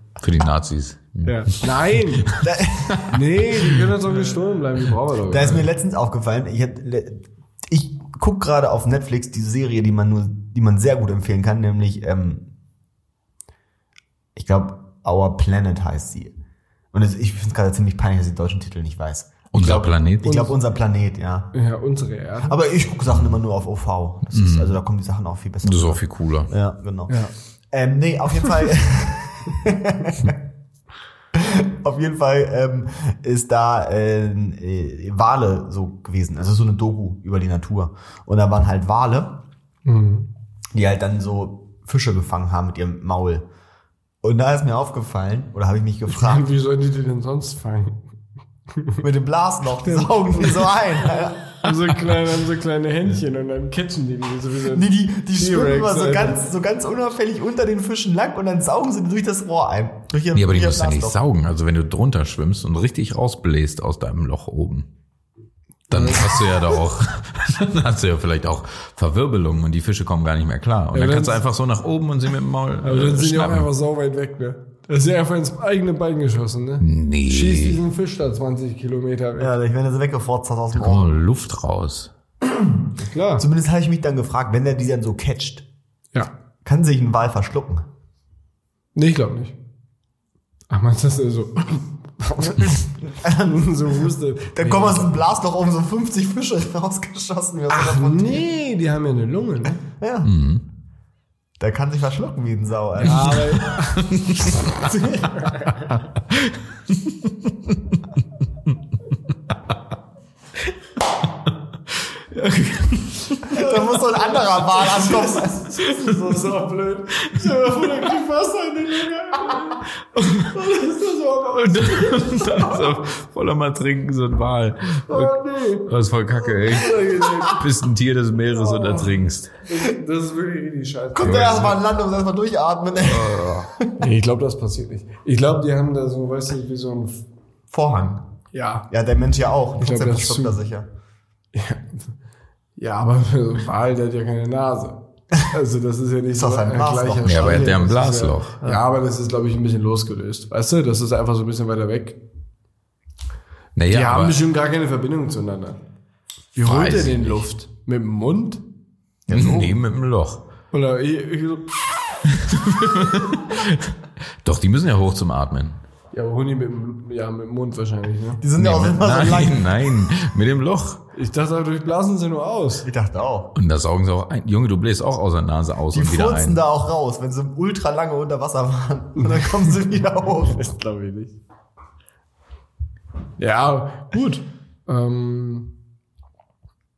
Für die Nazis. Hm. Ja. Nein! nee, die können jetzt auch gestohlen bleiben, die brauchen wir doch. Da ist gar mir letztens aufgefallen, ich, hab le- ich guck gerade auf Netflix die Serie, die man nur, die man sehr gut empfehlen kann, nämlich, ähm, ich glaube, Our Planet heißt sie. Und es, ich finde es gerade ziemlich peinlich, dass ich den deutschen Titel nicht weiß. Unser Planet. Ich glaube, unser Planet, ja. nicht. ja, unsere Erde. Aber ich gucke Sachen immer nur auf OV. Das ist, also da kommen die Sachen auch viel besser. Das ist auch viel cooler. Ja, genau. Ja. Ähm, nee, auf jeden Fall. auf jeden Fall ähm, ist da äh, äh, Wale so gewesen. Also so eine Doku über die Natur. Und da waren halt Wale, Mhm. die halt dann so Fische gefangen haben mit ihrem Maul. Und da ist mir aufgefallen, oder habe ich mich gefragt, Wie sollen die die denn sonst fangen? mit dem Blasloch, die saugen die so ein. Haben so kleine, haben so kleine Händchen und dann catchen die die sowieso. Die, die, die schwimmen T-Rex, immer so Alter. ganz, so ganz unauffällig unter den Fischen lang und dann saugen sie durch das Rohr ein. Durch ihr, Nee, aber die durch ihr musst du ja nicht Blasloch. saugen. Also wenn du drunter schwimmst und richtig rausbläst aus deinem Loch oben, dann hast du ja da auch, dann hast du ja vielleicht auch Verwirbelungen und die Fische kommen gar nicht mehr klar. Und Ja, dann dann kannst du ist- einfach so nach oben und sie mit dem Maul Aber äh, dann sind die auch schnappen. einfach so weit weg, ne? Da ist ja einfach ins eigene Bein geschossen, ne? Nee. Schießt diesen Fisch da 20 Kilometer weg. Ja, ich werde so weggefurzt aus dem Oh, Ohr. Luft raus. Klar. Zumindest habe ich mich dann gefragt, wenn der die dann so catcht, Ja. kann sich ein Wal verschlucken? Nee, ich glaube nicht. Ach, meinst du, dass er so so wusste. Dann kommen aus dem Blasloch oben so 50 Fische rausgeschossen. Wir sind Ach davon- nee, die haben ja eine Lunge. Ne? Ja. Der kann sich verschlucken wie ein Sau. Alter. da muss so ein anderer Wal ankommen. Das ist auch blöd. Ich habe mir vor, der kriegt Wasser in die Lunge. Das ist das auch Und dann ist er voll am Ertrinken, so ein Wal. Oh nee. Das ist voll kacke, ey. Du bist ein Tier des Meeres und ertrinkst. Das ist wirklich richtig scheiße. Kommt da erstmal an Land um und erstmal durchatmen. Ey. Ich glaube, das passiert nicht. Ich glaube, die haben da so, weißt du, wie so ein. Vorhang. Ja. Ja, der Mensch ja auch. Ich glaub, Trotzdem das verschluckt er ist sich ja. Ja, aber so ein Wal, der hat ja keine Nase. Also, das ist ja nicht Ist doch sein Blasloch. gleicher Ja, aber er hat ja ein Stand. Das ist Blasloch. Ja, ja, aber das ist, glaube ich, ein bisschen losgelöst. Weißt du, das ist einfach so ein bisschen weiter weg. Die Naja, haben aber, bestimmt gar keine Verbindung zueinander. Wie holt Weiß er den ich Luft? Mit dem Mund? nee, mit dem Loch. Oder ich, ich so, Doch, die müssen ja hoch zum Atmen. ja, aber Huni mit, dem- ja, mit dem Mund wahrscheinlich, ne? Die sind ja auch mit, immer nein, so lang. nein, mit dem Loch. Ich dachte, dadurch blasen sie nur aus. Ich dachte auch. Und da saugen sie auch ein. Junge, du bläst auch aus der Nase aus Die und wieder furzen ein. da auch raus, wenn sie ultra lange unter Wasser waren. Und dann kommen sie wieder hoch. Das glaube ich nicht. Ja, gut. Ähm,